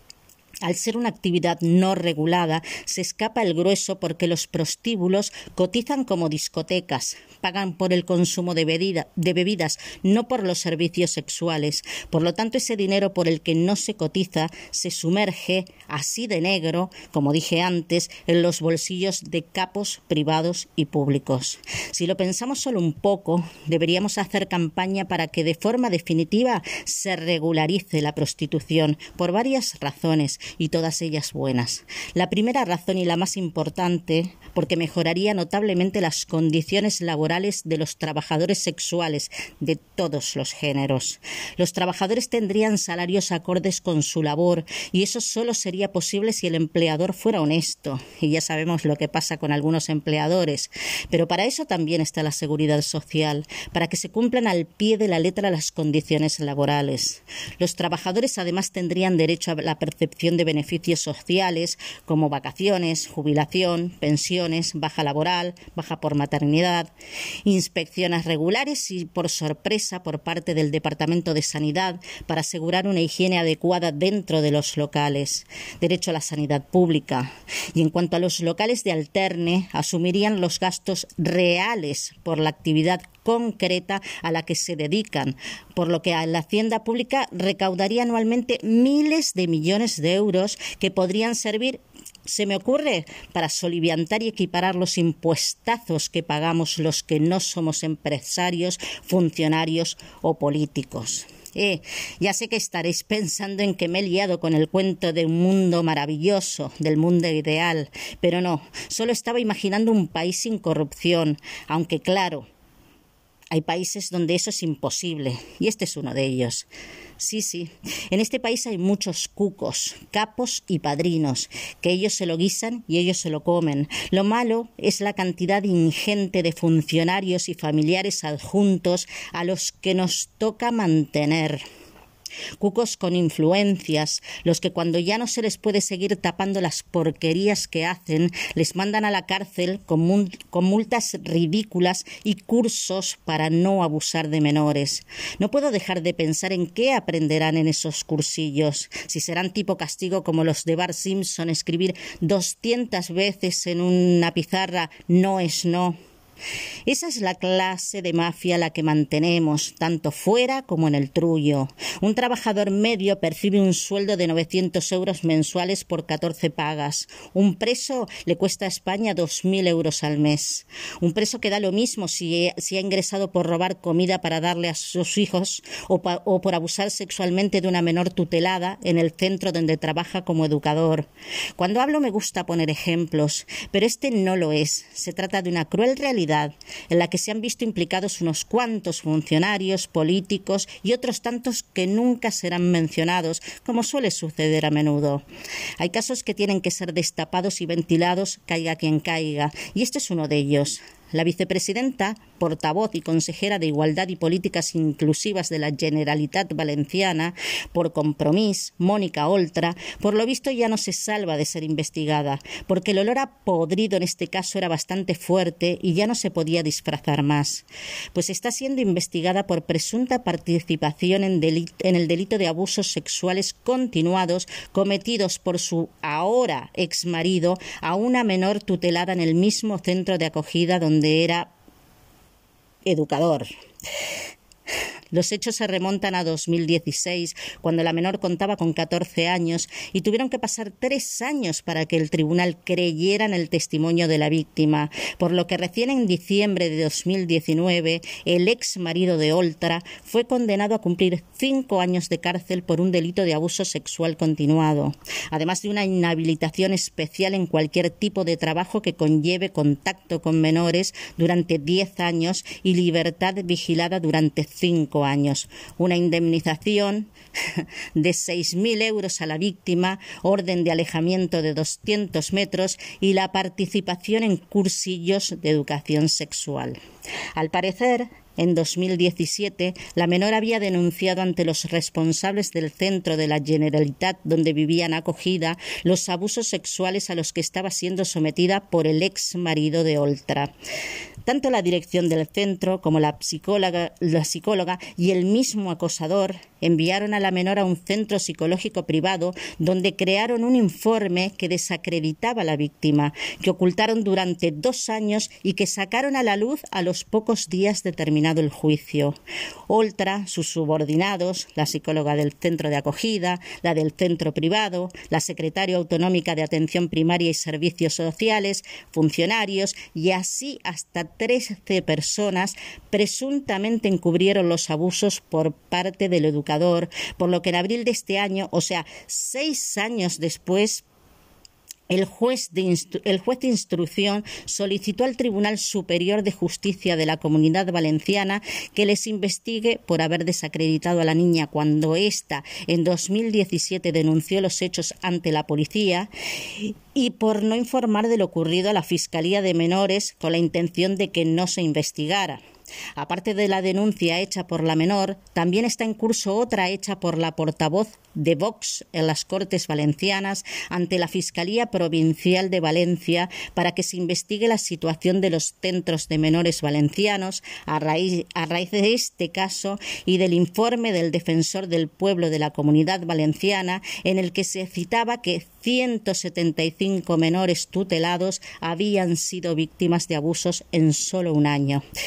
Al ser una actividad no regulada, se escapa el grueso porque los prostíbulos cotizan como discotecas, pagan por el consumo de, bebidas, no por los servicios sexuales. Por lo tanto, ese dinero por el que no se cotiza se sumerge, así de negro, como dije antes, en los bolsillos de capos privados y públicos. Si lo pensamos solo un poco, deberíamos hacer campaña para que de forma definitiva se regularice la prostitución por varias razones y todas ellas buenas. La primera razón y la más importante, porque mejoraría notablemente las condiciones laborales de los trabajadores sexuales de todos los géneros. Los trabajadores tendrían salarios acordes con su labor y eso solo sería posible si el empleador fuera honesto. Y ya sabemos lo que pasa con algunos empleadores. Pero para eso también está la seguridad social, para que se cumplan al pie de la letra las condiciones laborales. Los trabajadores además tendrían derecho a la percepción de beneficios sociales como vacaciones, jubilación, pensiones, baja laboral, baja por maternidad, inspecciones regulares y por sorpresa por parte del Departamento de Sanidad para asegurar una higiene adecuada dentro de los locales, derecho a la sanidad pública. Y en cuanto a los locales de alterne, asumirían los gastos reales por la actividad concreta a la que se dedican, por lo que a la hacienda pública recaudaría anualmente miles de millones de euros que podrían servir se me ocurre para soliviantar y equiparar los impuestazos que pagamos los que no somos empresarios, funcionarios o políticos. Eh, ya sé que estaréis pensando en que me he liado con el cuento de un mundo maravilloso, del mundo ideal, pero no, solo estaba imaginando un país sin corrupción, aunque claro, hay países donde eso es imposible y este es uno de ellos. Sí, sí. En este país hay muchos cucos, capos y padrinos, que ellos se lo guisan y ellos se lo comen. Lo malo es la cantidad ingente de funcionarios y familiares adjuntos a los que nos toca mantener cucos con influencias, los que cuando ya no se les puede seguir tapando las porquerías que hacen, les mandan a la cárcel con, multas ridículas y cursos para no abusar de menores. No puedo dejar de pensar en qué aprenderán en esos cursillos, si serán tipo castigo como los de Bar Simpson, escribir doscientas veces en una pizarra no es no esa es la clase de mafia la que mantenemos, tanto fuera como en el trullo. Un trabajador medio percibe un sueldo de 900 euros mensuales por 14 pagas. Un preso le cuesta a España 2.000 euros al mes. Un preso que da lo mismo si, ha ingresado por robar comida para darle a sus hijos o por abusar sexualmente de una menor tutelada en el centro donde trabaja como educador. Cuando hablo me gusta poner ejemplos, pero este no lo es. Se trata de una cruel realidad en la que se han visto implicados unos cuantos funcionarios, políticos y otros tantos que nunca serán mencionados, como suele suceder a menudo. Hay casos que tienen que ser destapados y ventilados, caiga quien caiga, y este es uno de ellos. La vicepresidenta, portavoz y consejera de Igualdad y Políticas Inclusivas de la Generalitat Valenciana, por compromiso, Mónica Oltra, por lo visto ya no se salva de ser investigada, porque el olor a podrido en este caso era bastante fuerte y ya no se podía disfrazar más, pues está siendo investigada por presunta participación en, en el delito de abusos sexuales continuados cometidos por su ahora exmarido a una menor tutelada en el mismo centro de acogida donde era educador. Los hechos se remontan a 2016, cuando la menor contaba con 14 años y tuvieron que pasar tres años para que el tribunal creyera en el testimonio de la víctima, por lo que recién en diciembre de 2019 el ex marido de Oltra fue condenado a cumplir cinco años de cárcel por un delito de abuso sexual continuado, además de una inhabilitación especial en cualquier tipo de trabajo que conlleve contacto con menores durante diez años y libertad vigilada durante cinco años, una indemnización de 6.000 euros a la víctima, orden de alejamiento de 200 metros y la participación en cursillos de educación sexual. Al parecer, en 2017, la menor había denunciado ante los responsables del centro de la Generalitat donde vivían acogida los abusos sexuales a los que estaba siendo sometida por el ex marido de Oltra. Tanto la dirección del centro como la psicóloga, y el mismo acosador enviaron a la menor a un centro psicológico privado donde crearon un informe que desacreditaba a la víctima, que ocultaron durante dos años y que sacaron a la luz a los pocos días de terminado el juicio. Oltra, sus subordinados, la psicóloga del centro de acogida, la del centro privado, la secretaria autonómica de atención primaria y servicios sociales, funcionarios y así hasta 13 personas presuntamente encubrieron los abusos por parte del educador, por lo que en abril de este año, o sea, seis años después, el juez, de el juez, de instrucción solicitó al Tribunal Superior de Justicia de la Comunidad Valenciana que les investigue por haber desacreditado a la niña cuando ésta en 2017 denunció los hechos ante la policía y por no informar de lo ocurrido a la Fiscalía de Menores con la intención de que no se investigara. Aparte de la denuncia hecha por la menor, también está en curso otra hecha por la portavoz de Vox en las Cortes Valencianas ante la Fiscalía Provincial de Valencia para que se investigue la situación de los centros de menores valencianos a raíz, de este caso y del informe del defensor del pueblo de la Comunidad Valenciana en el que se citaba que 175 menores tutelados habían sido víctimas de abusos en solo un año.